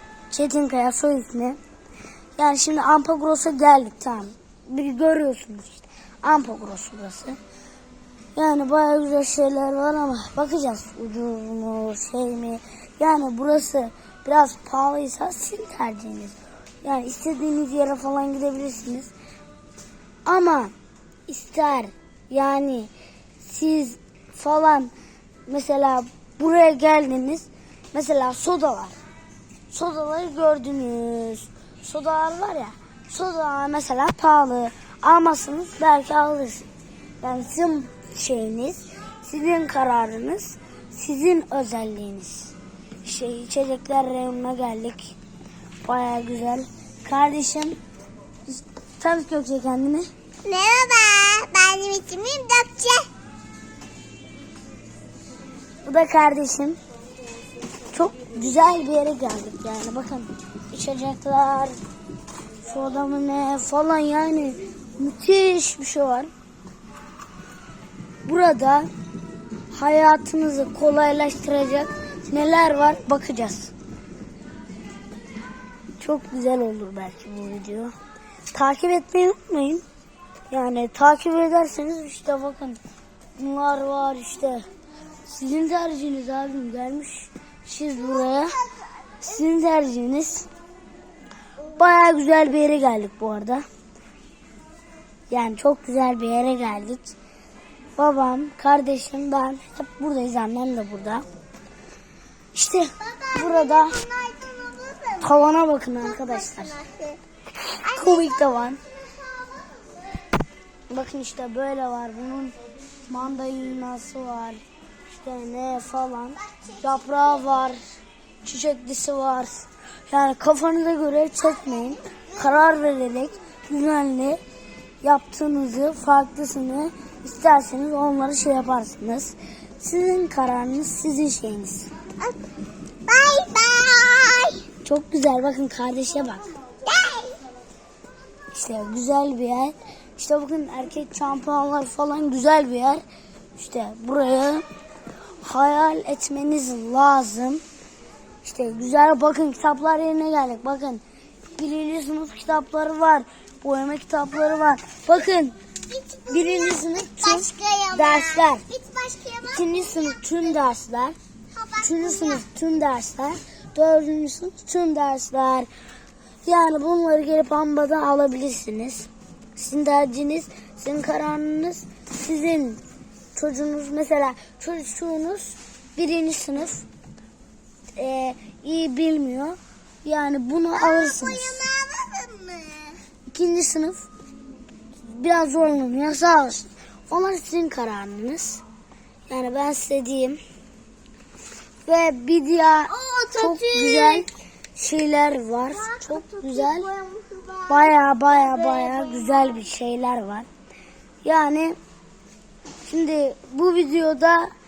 Çetinkaya soy ismi. Yani şimdi Ampagoros'a geldik tamam. Bir görüyorsunuz işte. Ampagros burası. Yani bayağı güzel şeyler var ama bakacağız ucuz mu şey mi. Yani burası biraz pahalıysa sizin tercihiniz. Yani istediğiniz yere falan gidebilirsiniz. Ama ister yani siz falan mesela buraya geldiniz mesela sodalar. Sodaları gördünüz. Sodalar var ya sodalar mesela pahalı. Almazsınız belki alırsınız. Yani sizin şeyiniz sizin kararınız sizin özelliğiniz. Şey içecekler reyonuna geldik. Baya güzel. Kardeşim tanıt Gökçe kendini Merhaba, da kardeşim. Çok güzel bir yere geldik yani. Bakın içecekler, soda mı ne falan yani müthiş bir şey var. Burada hayatınızı kolaylaştıracak neler var bakacağız. Çok güzel olur belki bu video. Takip etmeyi unutmayın. Yani takip ederseniz işte bakın bunlar var işte. Sizin tercihiniz abim gelmiş. Siz buraya. Sizin tercihiniz. Baya güzel bir yere geldik bu arada. Yani çok güzel bir yere geldik. Babam, kardeşim, ben hep buradayız. Annem de burada. İşte burada tavana bakın arkadaşlar. Komik tavan. Bakın işte böyle var. Bunun mandalinası var. İşte ne falan. Yaprağı var. Çiçeklisi var. Yani kafanıza göre çekmeyin. Karar vererek düzenli yaptığınızı, farklısını isterseniz onları şey yaparsınız. Sizin kararınız, sizin şeyiniz. Bye bye. Çok güzel. Bakın kardeşe bak. İşte güzel bir yer. İşte bakın erkek şampuanlar falan güzel bir yer. İşte buraya hayal etmeniz lazım. İşte güzel bakın kitaplar yerine geldik. Bakın birinci sınıf kitapları var. Boyama kitapları var. Bakın birinci sınıf tüm dersler. İkinci sınıf tüm dersler. Üçüncü sınıf tüm dersler. Dördüncü sınıf tüm dersler. Yani bunları gelip ambadan alabilirsiniz. Sizin tercihiniz, sizin kararınız, sizin çocuğunuz mesela çocuğunuz birinci sınıf e, iyi bilmiyor. Yani bunu alırsınız. Alalım mı? İkinci sınıf biraz zorlanıyor sağ olsun. Onlar sizin kararınız. Yani ben size diyeyim. Ve bir diğer Oo, çok güzel şeyler var. Çok Atatürk güzel. Baya baya baya güzel bir şeyler var. Yani şimdi bu videoda